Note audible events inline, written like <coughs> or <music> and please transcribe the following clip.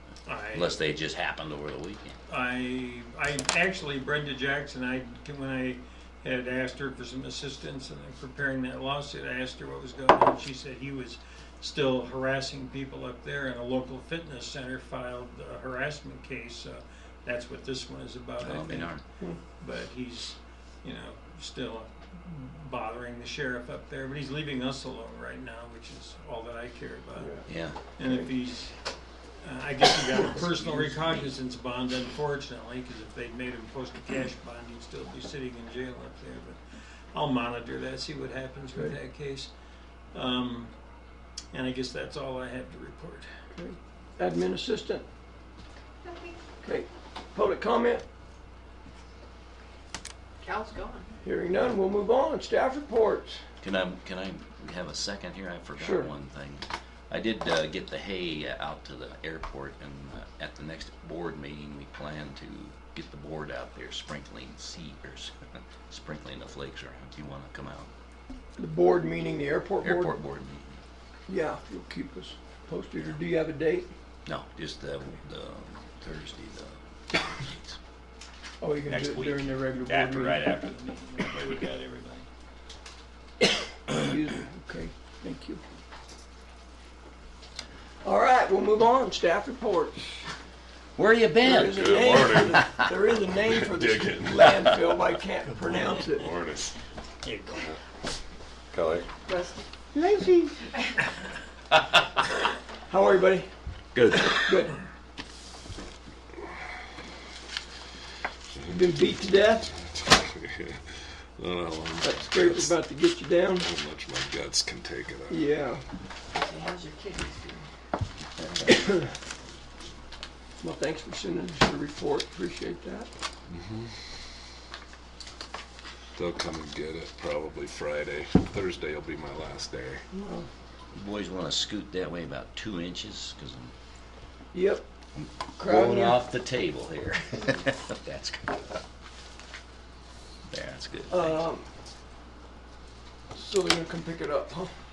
I, unless they just happened over the weekend. I, I actually Brenda Jackson, I, when I had asked her for some assistance in preparing that lawsuit, I asked her what was going on. She said he was still harassing people up there and a local fitness center filed a harassment case. So that's what this one is about, I Oh, think. darn. But he's, you know, still bothering the sheriff up there, but he's leaving us alone right now, which is all that I care about. Yeah, And if he's, uh, I guess he got a personal recognizance bond unfortunately, because if they'd made him post a cash bond, he'd still be sitting in jail up there, but I'll monitor that, see what happens with Okay. that case. Um, and I guess that's all I have to report. Admin assistant. Okay, public comment, Cal's gone. hearing none, we'll move on, staff reports. Can I, can I have a second here? I Sure. forgot one thing. I did uh, get the hay out to the airport and uh, at the next board meeting, we plan to get the board out there sprinkling seed or s- <laughs> sprinkling the flakes around. Do you want to come out? The board meaning the airport board? Airport board meeting. Yeah, if you'll keep us posted, or do you have a date? No, just the, the Thursday, <coughs> the. Oh, you're gonna Next do it week. during the regular board meeting? after. Everybody, we got everybody. Excuse me. Okay, thank you. All right, we'll move on, staff reports. Where you There is a been? name for the- There is a name for this <laughs> landfill, but I can't pronounce it. Morning. <laughs> Here you go. Kelly. Rusty. Lacy. How are you, buddy? Good. Good. You been beat to death? I don't know how long That scraper's about to get you down? how much my guts can take it. out. Yeah, So how's your kidneys doing? well, thanks for sending us your report, appreciate that. They'll come and get it probably Friday. Thursday will be my last day. Well, You boys want to scoot that way about two inches, because I'm Yep. Crowd Going in. off the table here. <laughs> That's good. Uh, That's good. thanks. Um, so they're gonna come pick it up, huh?